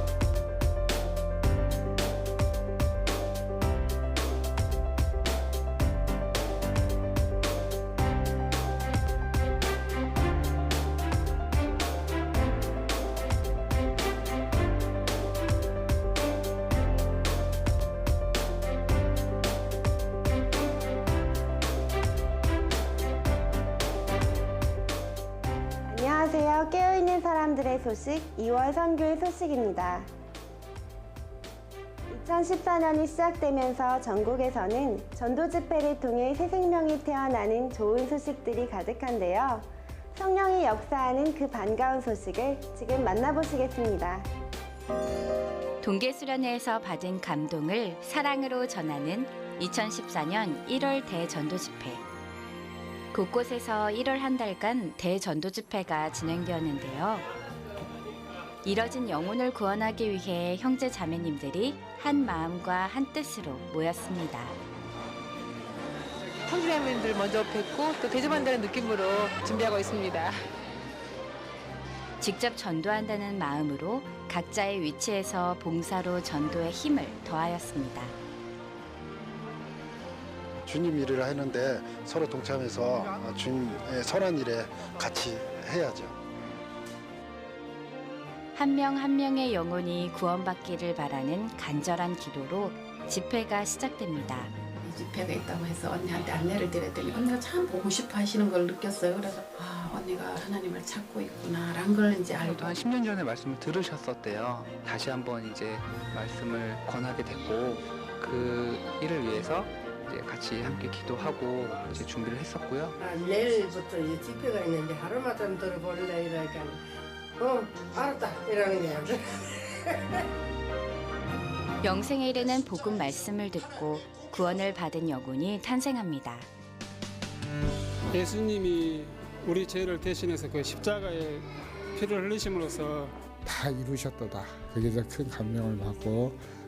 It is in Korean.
안녕하세요. 깨어있는 사람들의 소식 2월 선교의 소식입니다. 2014년이 시작되면서 전국에서는 전도 집회를 통해 새 생명이 태어나는 좋은 소식들이 가득한데요. 성령이 역사하는 그 반가운 소식을 지금 만나보시겠습니다. 동계 수련회에서 받은 감동을 사랑으로 전하는 2014년 1월 대전도 집회. 곳곳에서 1월 한 달간 대전도 집회가 진행되었는데요. 이뤄진 영혼을 구원하기 위해 형제 자매님들이 한 마음과 한 뜻으로 모였습니다. 형제자매님들 먼저 뵙고 또 대접한다는 느낌으로 준비하고 있습니다. 직접 전도한다는 마음으로 각자의 위치에서 봉사로 전도의 힘을 더하였습니다. 주님 일을 하는데 서로 동참해서 주님의 선한 일에 같이 해야죠. 한명한 명의 영혼이 구원받기를 바라는 간절한 기도로 집회가 시작됩니다. 이 집회가 있다고 해서 언니한테 안내를 드렸더니 언니가 참 보고 싶어 하시는 걸 느꼈어요. 그래서 아 언니가 하나님을 찾고 있구나라는 걸 이제 알고 한 10년 전에 말씀을 들으셨었대요. 다시 한번 이제 말씀을 권하게 됐고 그 일을 위해서 이제 같이 함께 기도하고 이제 준비를 했었고요. 아, 내일부터 이제 집회가 있는데 하루만 좀 들어볼래 이러니까 어 알았다 이러는 거야 영생에 이르는 복음 말씀을 듣고 구원을 받은 영혼이 탄생합니다. 예수님이 우리 죄를 대신해서 그 십자가에 피를 흘리심으로써 다 이루셨도다. 그게 더큰 감명을 받고